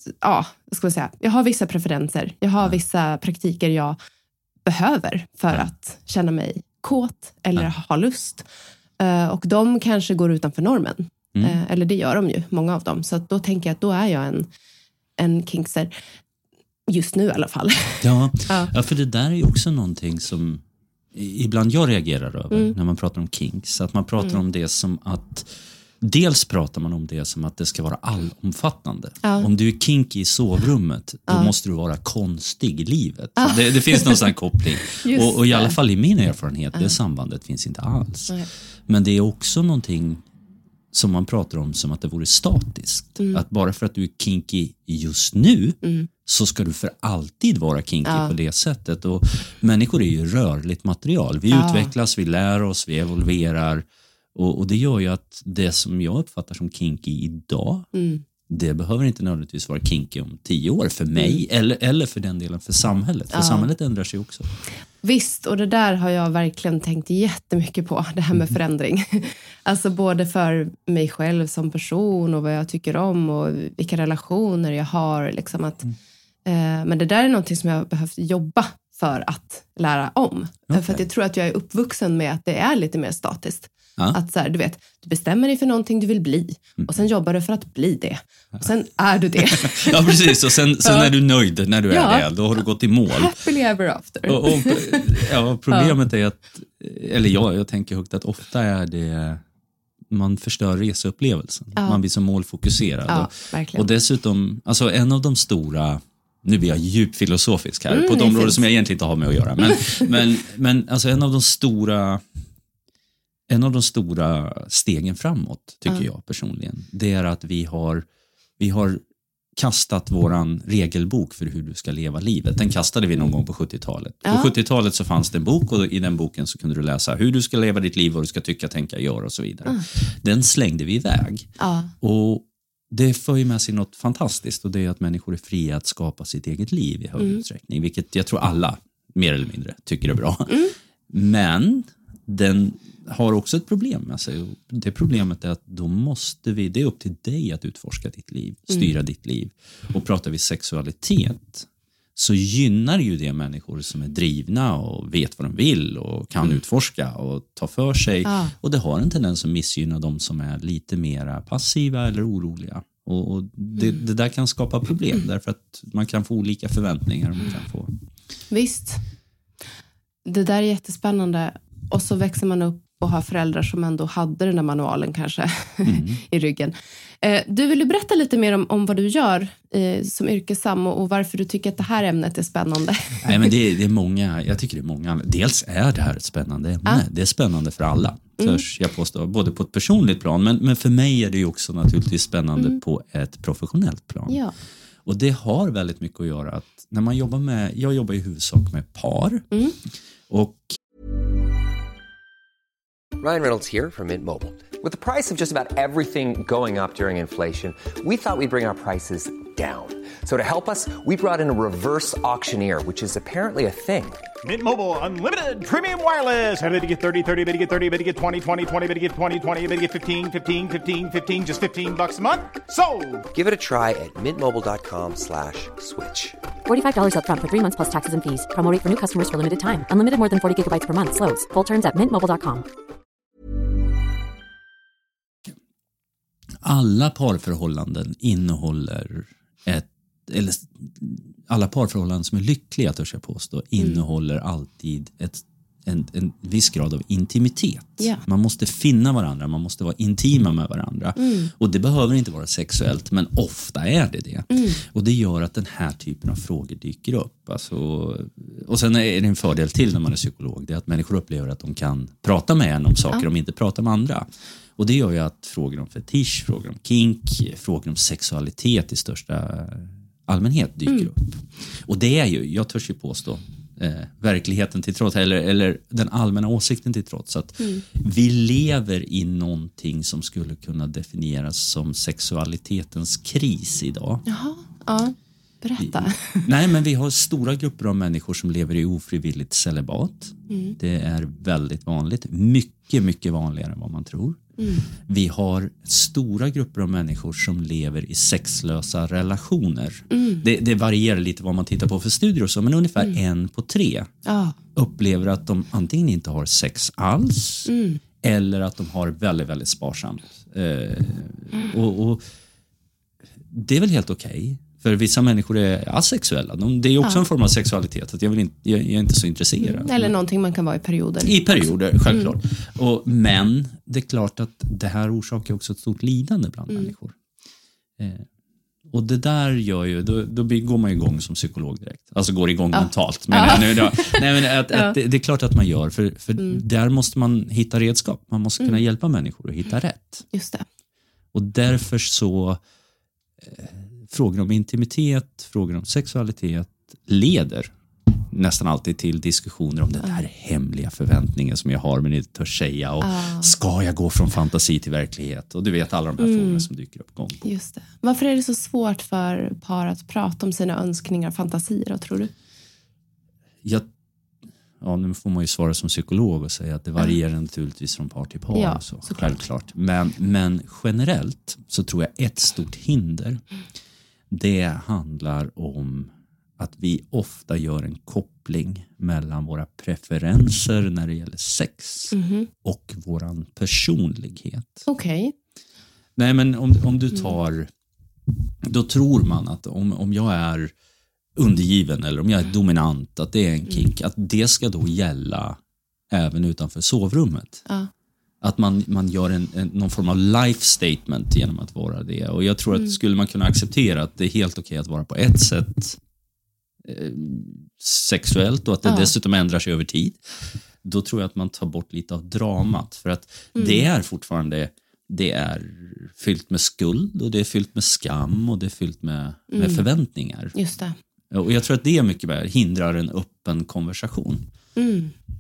ja, vad ska man säga? Jag har vissa preferenser. Jag har vissa praktiker jag behöver för att känna mig kåt eller ha lust. Eh, och de kanske går utanför normen. Eller det gör de ju, många av dem. Så då tänker jag att då är jag en, en kinkster. Just nu i alla fall. Ja, Ja. ja, för det där är ju också någonting som ibland jag reagerar över Mm. när man pratar om kinks. Att man pratar om det som att Dels pratar man om det som att det ska vara allomfattande. Ja. Om du är kinky i sovrummet, då måste du vara konstig i livet. Det, det finns någon sån här koppling. Och, och i alla fall i min erfarenhet, det sambandet finns inte alls. Men det är också någonting som man pratar om som att det vore statiskt. Mm. Att bara för att du är kinky just nu så ska du för alltid vara kinky på det sättet. Och människor är ju rörligt material. Vi Ja. utvecklas, vi lär oss, vi evolverar. Och, och det gör ju att det som jag uppfattar som kinky idag, Mm. det behöver inte nödvändigtvis vara kinky om tio år för mig eller, eller för den delen för samhället. För Mm. Ja. samhället ändrar sig också. Visst, och det där har jag verkligen tänkt jättemycket på, det här med förändring. Alltså både för mig själv som person och vad jag tycker om och vilka relationer jag har. Liksom att, eh, men det där är någonting som jag har behövt jobba för att lära om. För att jag tror att jag är uppvuxen med att det är lite mer statiskt. Ja. Att så här, du vet, du bestämmer dig för någonting du vill bli och sen jobbar du för att bli det. Och sen är du det. Ja, precis. Och sen, sen Ja. är du nöjd när du är Ja. det. Då har du gått i mål. Happily ever after. Och, och, ja, problemet är att, eller jag, jag tänker högt att ofta är det, man förstör reseupplevelsen. Ja. Man blir så målfokuserad. Ja, och, och dessutom, alltså en av de stora nu blir jag djupt filosofisk här, Mm, på ett område som jag egentligen inte har med att göra. Men, men, men alltså en av de stora en av de stora stegen framåt, tycker jag personligen, det är att vi har, vi har kastat våran regelbok för hur du ska leva livet. Den kastade vi någon gång på 70-talet. Ja. På 70-talet så fanns det en bok och i den boken så kunde du läsa hur du ska leva ditt liv, vad du ska tycka, tänka, göra och så vidare. Den slängde vi iväg. Ja, Och det för ju med sig något fantastiskt och det är att människor är fria att skapa sitt eget liv i hög utsträckning, vilket jag tror alla mer eller mindre tycker är bra. Men den har också ett problem med sig. och Det problemet är att då måste vi, det är upp till dig att utforska ditt liv, styra ditt liv. Och pratar vi sexualitet så gynnar ju det människor som är drivna och vet vad de vill och kan utforska och ta för sig. Ja. Och det har en tendens att missgynna de som är lite mer passiva eller oroliga. Och, och det, det där kan skapa problem därför att man kan få olika förväntningar. Man kan få, Visst. Det där är jättespännande. Och så växer man upp och har föräldrar som ändå hade den där manualen kanske i ryggen. Eh, du, vill du berätta lite mer om, om vad du gör eh, som yrkessam och, och varför du tycker att det här ämnet är spännande? Nej, men det, det är många, jag tycker det är många. Dels är det här ett spännande ämne. Det är spännande för alla, törs jag påstå. Både på ett personligt plan, men, men för mig är det ju också naturligtvis spännande på ett professionellt plan. Ja. Och det har väldigt mycket att göra att när man jobbar med, jag jobbar i huvudsak med par. Och Ryan Reynolds here from Mint Mobile. With the price of just about everything going up during inflation, we thought we'd bring our prices down. So to help us, we brought in a reverse auctioneer, which is apparently a thing. Mint Mobile unlimited premium wireless. Ready to get 30, 30, bit to get 30, bit to get 20, 20, 20, bit to get 20, 20, bit to get 15, 15, 15, 15 just 15 bucks a month. So, Give it a try at mintmobile.com slash switch. $45 upfront for three months plus taxes and fees. Promo rate for new customers for limited time. Unlimited more than 40 gigabytes per month. Slows. Full terms at mintmobile.com. alla parförhållanden innehåller ett, eller alla parförhållanden som är lyckliga, törs jag påstå, innehåller alltid ett, en, en viss grad av intimitet. Ja. Man måste finna varandra, man måste vara intima med varandra. Och det behöver inte vara sexuellt, men ofta är det det. Och det gör att den här typen av frågor dyker upp. Alltså, och sen är det en fördel till när man är psykolog, det är att människor upplever att de kan prata med en om saker de inte pratar med andra. Och det gör ju att frågor om fetisch, frågor om kink, frågor om sexualitet i största allmänhet dyker upp. Och det är ju, jag törs ju påstå, eh, verkligheten till trots, eller, eller den allmänna åsikten till trots, att vi lever i någonting som skulle kunna definieras som sexualitetens kris idag. Jaha, ja. Berätta. Nej, men vi har stora grupper av människor som lever i ofrivilligt celibat. Det är väldigt vanligt. Mycket, mycket vanligare än vad man tror. Vi har stora grupper av människor som lever i sexlösa relationer. Det, det varierar lite vad man tittar på för studier och så, men ungefär en på tre Ja. upplever att de antingen inte har sex alls eller att de har väldigt, väldigt sparsamt. Eh, och, och Det är väl helt okej. För vissa människor är asexuella. De, det är också en form av sexualitet. Att jag, vill inte, jag, jag är inte så intresserad. Eller någonting man kan vara i perioder. I perioder, självklart. Och, men det är klart att det här orsakar också ett stort lidande bland människor. Eh, och det där gör ju, då, då går man igång som psykolog direkt. Alltså går igång mentalt. Men, nu då, nej, men att, att det, det är klart att man gör, för, för där måste man hitta redskap. Man måste kunna hjälpa människor att hitta rätt. Just det. Och därför så, eh, frågor om intimitet, frågor om sexualitet leder nästan alltid till diskussioner om den där hemliga förväntningen som jag har men inte törs säga. Och Ska jag gå från fantasi till verklighet? Och du vet alla de här frågorna som dyker upp gång på. Just det. Varför är det så svårt för par att prata om sina önskningar och fantasier, då, tror du? Jag, ja, nu får man ju svara som psykolog och säga att det varierar naturligtvis från par till par. Ja, och så, såklart. självklart. Men, men generellt så tror jag ett stort hinder det handlar om att vi ofta gör en koppling mellan våra preferenser när det gäller sex Mhm. och våran personlighet. Okej. Nej, men om, om du tar... Då tror man att om, om jag är undergiven eller om jag är dominant, att det är en kink, att det ska då gälla även utanför sovrummet. Ja. Att man, man gör en, en, någon form av life statement genom att vara det. Och jag tror att skulle man kunna acceptera att det är helt okej att vara på ett sätt eh, sexuellt och att det Ja. dessutom ändrar sig över tid, då tror jag att man tar bort lite av dramat. För att det är fortfarande det är fyllt med skuld och det är fyllt med skam och det är fyllt med, med förväntningar. Just det. Och jag tror att det mycket väl hindrar en öppen konversation. Mm.